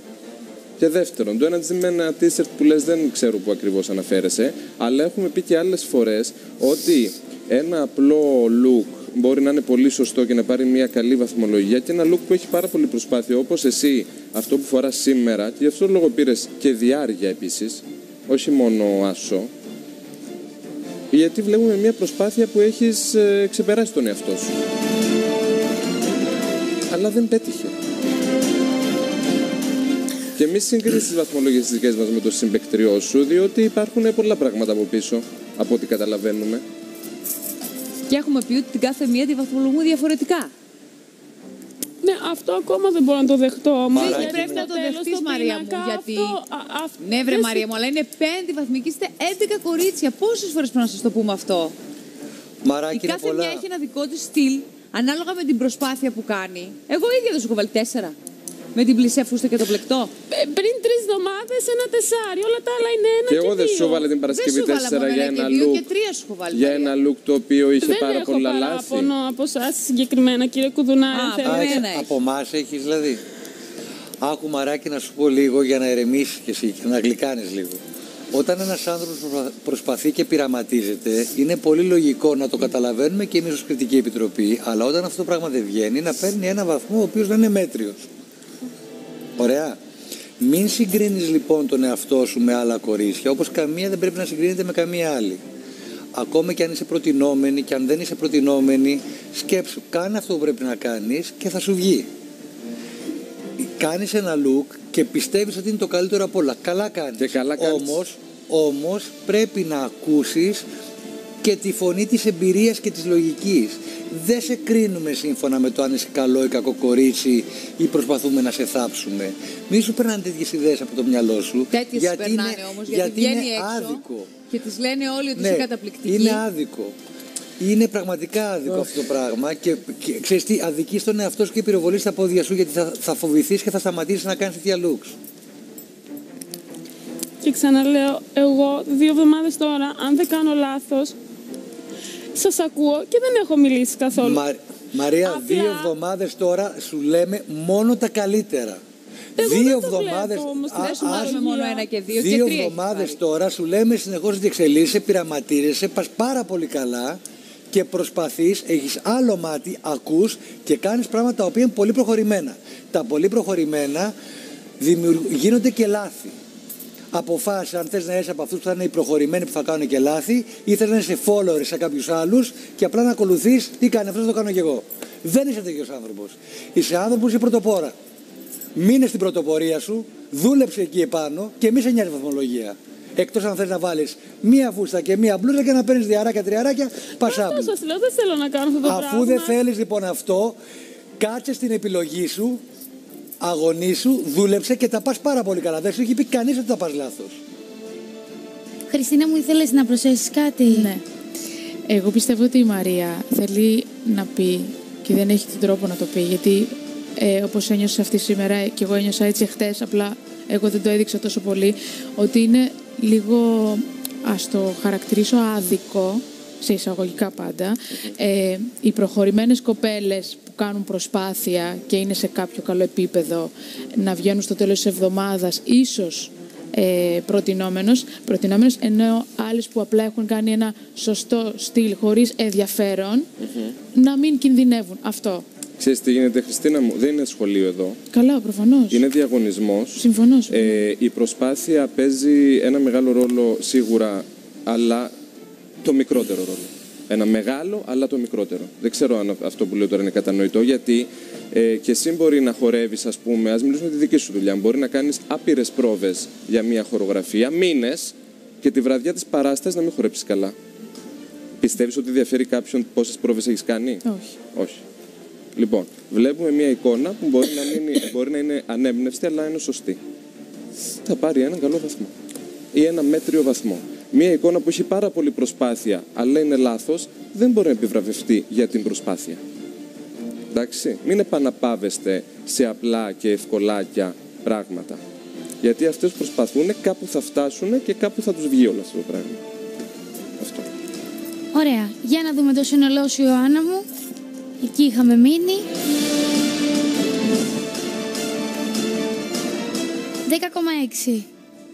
Και δεύτερον, το ένα τζιν με ένα t-shirt που λες δεν ξέρω που ακριβώς αναφέρεσαι, αλλά έχουμε πει και άλλες φορές ότι ένα απλό look μπορεί να είναι πολύ σωστό και να πάρει μια καλή βαθμολογία και ένα look που έχει πάρα πολύ προσπάθεια, όπως εσύ, αυτό που φοράς σήμερα, και γι' αυτό το λόγο πήρες και διάρκεια επίσης, όχι μόνο άσο, γιατί βλέπουμε μια προσπάθεια που έχεις ε, ξεπεράσει τον εαυτό σου. Αλλά δεν πέτυχε. Και μη συγκρίνεις τις βαθμολογίες της δικές μας με το συμπεκτριό σου, διότι υπάρχουν πολλά πράγματα από πίσω, από ό,τι καταλαβαίνουμε. Και έχουμε πει ότι την κάθε μία τη βαθμολογούμε διαφορετικά. Ναι, αυτό ακόμα δεν μπορώ να το δεχτώ. Μα Δεν γιατί πρέπει να στο το τέλος, δεχτείς, στο Μαρία μου. πίνακα, Γιατί. αυτό- α- αυ- Ναι, βρε δεν Μαρία συ- μου, αλλά είναι πέμπτη βαθμική. Είστε 11 κορίτσια. Πόσες φορές πρέπει να σας το πούμε αυτό; Μαράκι Η είναι κάθε πολλά. μια έχει ένα δικό της στυλ ανάλογα με την προσπάθεια που κάνει. Εγώ ίδια δεν σου έχω βάλει τέσσερα. Με την πλησία φούστα και το πλεκτό; Ε, Πριν τρεις εβδομάδες ένα τεσάρι. Όλα τα άλλα είναι ένα Και και, εγώ δεν δύο. σου έβαλα την Παρασκευή σου έβαλα 4 μόνο για ένα ένα και δύο look. και τρία σου έχω βάλει, Για Μαρία. ένα look το οποίο είχε δεν πάρα έχω πολλά λάθη. παράπονο από εσάς συγκεκριμένα, κύριε Κουδουνάρη. αν Α, θέλετε. Α, Εμένα έχεις- έχεις. από εμάς έχεις δηλαδή. Άκου μαράκι να σου πω λίγο για να ερεμήσεις και εσύ και να γλυκάνεις λίγο. Όταν ένας άνθρωπος προσπα- προσπαθεί και πειραματίζεται, είναι πολύ λογικό να το καταλαβαίνουμε και εμείς ως κριτική επιτροπή, αλλά όταν αυτό το πράγμα δεν βγαίνει, να παίρνει ένα βαθμό ο οποίος να είναι μέτριος. Ωραία. Μην συγκρίνεις λοιπόν τον εαυτό σου με άλλα κορίτσια, όπως καμία δεν πρέπει να συγκρίνεται με καμία άλλη. Ακόμα και αν είσαι προτινόμενη και αν δεν είσαι προτινόμενη, σκέψου, κάνε αυτό που πρέπει να κάνεις και θα σου βγει. Κάνεις ένα look και πιστεύεις ότι είναι το καλύτερο από όλα. Καλά κάνεις. Και καλά κάνεις. Όμως, όμως πρέπει να ακούσεις και τη φωνή της εμπειρίας και της λογικής. Δεν σε κρίνουμε σύμφωνα με το αν είσαι καλό ή κακό κορίτσι ή προσπαθούμε να σε θάψουμε. Μη σου περνάνε τέτοιες ιδέες από το μυαλό σου. Τέτοιες γιατί περνάνε είναι- όμως γιατί, γιατί βγαίνει είναι έξω άδικο. και τη λένε όλοι ότι Ναι, είσαι καταπληκτική. είναι άδικο. Είναι πραγματικά άδικο αυτό το πράγμα και, και ξέρεις τι, αδικείς τον εαυτό σου και πυροβολείς τα πόδια σου γιατί θα, θα φοβηθείς και θα σταματήσεις να κάνεις τέτοια looks. Και ξαναλέω, εγώ δύο εβδομάδες τώρα, αν δεν κάνω λάθος, σας ακούω και δεν έχω μιλήσει καθόλου. Μα- Μαρία, Απλά- δύο εβδομάδες τώρα σου λέμε μόνο τα καλύτερα. Εγώ δύο δεν το εβδομάδες. βλέπω όμως, Α, Δεν σου α, βάζουμε μόνο ένα και δύο, δύο και τρία. εβδομάδες τώρα σου λέμε συνεχώς ότι εξελίσσεσαι, πειραματίζεσαι, πας πάρα πολύ καλά και προσπαθείς, έχεις άλλο μάτι, ακούς και κάνεις πράγματα τα οποία είναι πολύ προχωρημένα. Τα πολύ προχωρημένα δημιουργ- γίνονται και λάθη. Αποφάσισε αν θες να είσαι από αυτούς που θα είναι οι προχωρημένοι που θα κάνουν και λάθη, ή θες να είσαι follower σε κάποιους άλλους και απλά να ακολουθείς τι κάνει αυτός, το κάνω κι εγώ. Δεν είσαι τέτοιος άνθρωπος. Είσαι άνθρωπος που είσαι πρωτοπόρα. Μείνε στην πρωτοπορία σου, δούλεψε εκεί επάνω και μη σε νοιάζει η βαθμολογία. Εκτός αν θες να βάλεις μία φούστα και μία μπλούζα και να παίρνεις διαράκια, τριαράκια, πασάμπι. Αυτός σα λέω, δεν θέλω να κάνω αυτό το πράγμα. Αφού δεν θέλεις λοιπόν αυτό, κάτσε στην επιλογή σου, αγωνίσου, δούλεψε και τα πας πάρα πολύ καλά. Δεν σου έχει πει κανείς ότι τα πας λάθος. Χριστίνα μου, ήθελες να προσθέσεις κάτι; Ναι. Εγώ πιστεύω ότι η Μαρία θέλει να πει και δεν έχει τον τρόπο να το πει γιατί ε, όπως ένιωσε αυτή σήμερα και εγώ ένιωσα έτσι χτες απλά εγώ δεν το έδειξα τόσο πολύ ότι είναι λίγο ας το χαρακτηρίσω άδικο σε εισαγωγικά πάντα ε, οι προχωρημένες κοπέλες που κάνουν προσπάθεια και είναι σε κάποιο καλό επίπεδο να βγαίνουν στο τέλος της εβδομάδας ίσως ε, προτινόμενος, προτινόμενος, ενώ άλλες που απλά έχουν κάνει ένα σωστό στυλ χωρίς ενδιαφέρον, να μην κινδυνεύουν. Αυτό. Ξέρεις τι γίνεται, Χριστίνα μου, δεν είναι σχολείο εδώ. Καλά, προφανώς. Είναι διαγωνισμός. Συμφωνώ. συμφωνώ. Ε, η προσπάθεια παίζει ένα μεγάλο ρόλο σίγουρα, αλλά το μικρότερο ρόλο. Ένα μεγάλο, αλλά το μικρότερο. Δεν ξέρω αν αυτό που λέω τώρα είναι κατανοητό, γιατί ε, και εσύ μπορεί να χορεύεις, ας πούμε, ας μιλήσουμε τη δική σου δουλειά. Μπορεί να κάνεις άπειρες πρόβες για μια χορογραφία, μήνες και τη βραδιά της παράστασης να μην χορέψεις καλά. Πιστεύεις ότι διαφέρει κάποιον πόσες πρόβες έχεις κάνει, Όχι. Όχι. Λοιπόν, βλέπουμε μια εικόνα που μπορεί να, μην, μπορεί να είναι ανέμνευστη, αλλά είναι σωστή. Θα πάρει έναν καλό βαθμό. Ή ένα μέτριο βαθμό. Μια εικόνα που έχει πάρα πολύ προσπάθεια, αλλά είναι λάθος, δεν μπορεί να επιβραβευτεί για την προσπάθεια. Εντάξει, μην επαναπάβεστε σε απλά και ευκολάκια πράγματα. Γιατί αυτές προσπαθούν, κάπου θα φτάσουν και κάπου θα τους βγει όλο αυτό το πράγμα. Αυτό. Ωραία. Για να δούμε το σύνολό σου, Ιωάννα μου. Εκεί είχαμε μείνει. 10,6.